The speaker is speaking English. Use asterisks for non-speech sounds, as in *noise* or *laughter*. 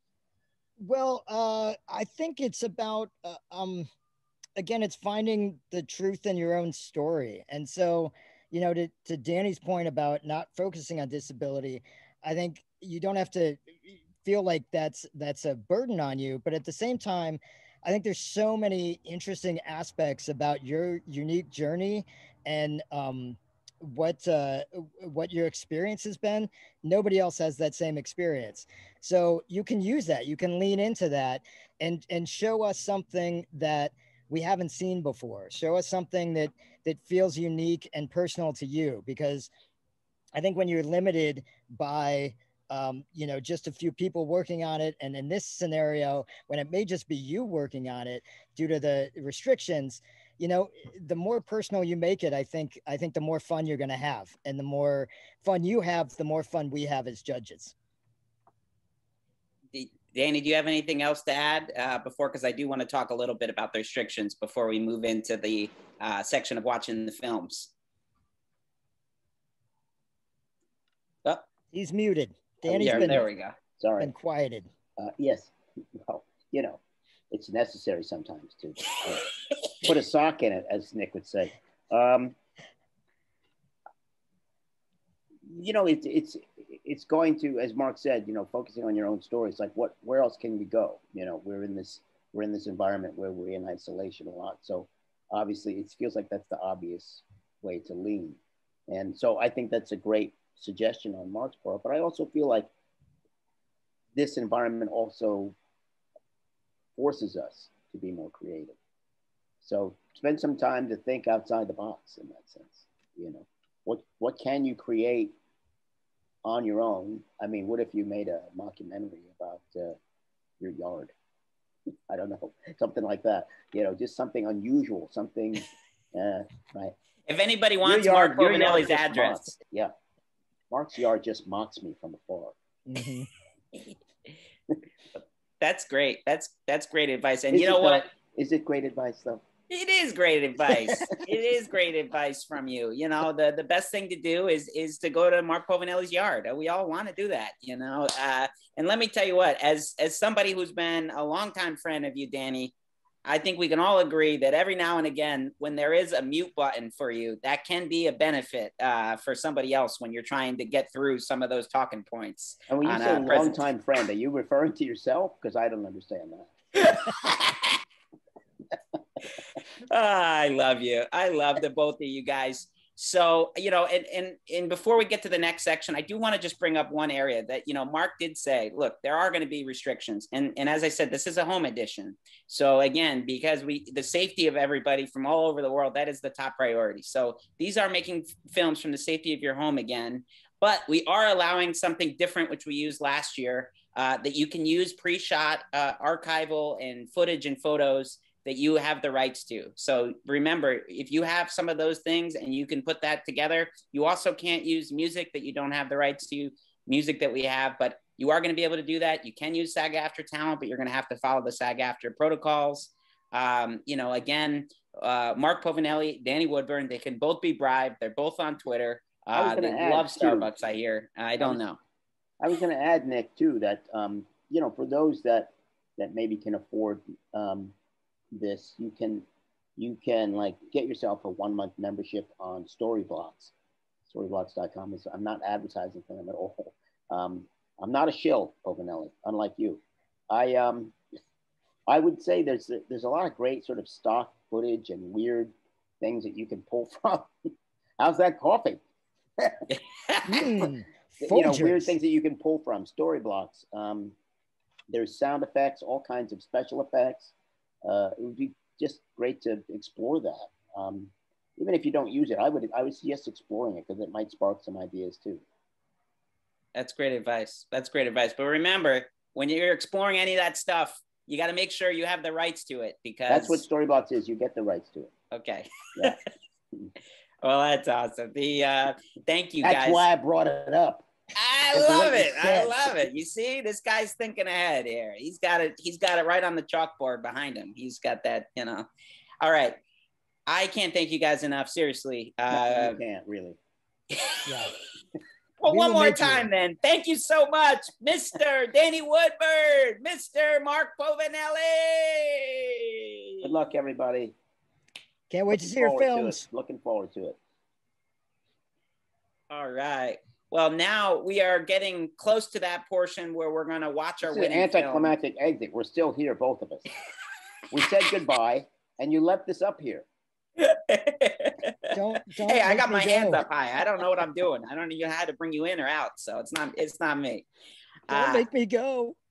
Well, uh, I think it's about uh, um, again, it's finding the truth in your own story, and so you know, to, to Danny's point about not focusing on disability, I think you don't have to feel like that's that's a burden on you, but at the same time, I think there's so many interesting aspects about your unique journey and um, what uh, what your experience has been. Nobody else has that same experience, so you can use that. You can lean into that and and show us something that we haven't seen before. Show us something that that feels unique and personal to you because I think when you're limited by um, you know just a few people working on it and in this scenario when it may just be you working on it due to the restrictions you know the more personal you make it i think i think the more fun you're going to have and the more fun you have the more fun we have as judges Danny, do you have anything else to add uh, before? Because I do want to talk a little bit about the restrictions before we move into the uh, section of watching the films. Oh. He's muted. Danny's oh, yeah, been, there we go. Sorry. Been quieted. Uh, yes. Well, you know, it's necessary sometimes to uh, put a sock in it, as Nic would say. Um, you know, it's it's it's going to, as Mark said, you know, focusing on your own story. It's like, what, where else can we go? You know, we're in this we're in this environment where we're in isolation a lot. So obviously, it feels like that's the obvious way to lean. And so I think that's a great suggestion on Mark's part. But I also feel like this environment also forces us to be more creative. So spend some time to think outside the box in that sense. You know, what what can you create on your own? I mean, what if you made a mockumentary about uh, your yard? *laughs* I don't know, *laughs* something like that. You know, just something unusual, something, *laughs* uh, right? If anybody wants yard, Mark Povinelli's address, yeah, Mark's yard just mocks me from afar. Mm-hmm. *laughs* that's great. That's that's great advice. And is you know what? Though? Is it great advice though? It is great advice. *laughs* it is great advice from you. You know, the, the best thing to do is is to go to Mark Povinelli's yard. We all want to do that, you know. Uh, and let me tell you what, as as somebody who's been a longtime friend of you, Danny, I think we can all agree that every now and again, when there is a mute button for you, that can be a benefit uh, for somebody else when you're trying to get through some of those talking points. And when you say long-time friend, are you referring to yourself? Because I don't understand that. *laughs* I love you. I love the both of you guys. So, you know, and, and, and before we get to the next section, I do want to just bring up one area that, you know, Mark did say, look, there are going to be restrictions. And, and as I said, this is a home edition. So again, because we, the safety of everybody from all over the world, that is the top priority. So these are making films from the safety of your home again, but we are allowing something different, which we used last year, uh, that you can use pre-shot uh, archival and footage and photos that you have the rights to. So remember, if you have some of those things and you can put that together, you also can't use music that you don't have the rights to, music that we have, but you are going to be able to do that. You can use SAG AFTRA talent, but you're going to have to follow the SAG AFTRA protocols. Um, you know, again, uh, Mark Povinelli, Danny Woodburn, they can both be bribed. They're both on Twitter. Uh, they love Starbucks, too. I hear. I don't know. I was going to add, Nic, too, that, um, you know, for those that, that maybe can afford um, this, you can you can like get yourself a one month membership on Storyblocks. Storyblocks.com is I'm not advertising for them at all. Um, I'm not a shill, Povinelli, unlike you. I um I would say there's a, there's a lot of great sort of stock footage and weird things that you can pull *laughs* from. How's that coffee? mm, *laughs* you know, weird things that you can pull from Storyblocks. Um, there's sound effects, all kinds of special effects uh, it would be just great to explore that. Um, even if you don't use it, I would I would suggest exploring it because it might spark some ideas too. That's great advice. That's great advice. But remember, when you're exploring any of that stuff, you got to make sure you have the rights to it because that's what Storyblocks is. You get the rights to it. Okay. Yeah. *laughs* well, that's awesome. The uh, thank you that's guys. That's why I brought it up. I love it. I love it. You see, this guy's thinking ahead here. He's got it. He's got it right on the chalkboard behind him. He's got that. You know. All right. I can't thank you guys enough. Seriously. Uh, no, you can't really. *laughs* yeah. well, we one more time you. then. Thank you so much, Mr. Danny Woodburn, Mr. Mark Povinelli. Good luck, everybody. Can't wait Looking to see your films. Looking forward to it. All right. Well, now we are getting close to that portion where we're going to watch our winning anticlimactic film. exit. We're still here, both of us. we said *laughs* goodbye, and you left us up here. *laughs* don't, don't hey, I got my go. hands up high. I don't know what I'm doing. I don't know how to bring you in or out, so it's not it's not me. Don't uh, make me go.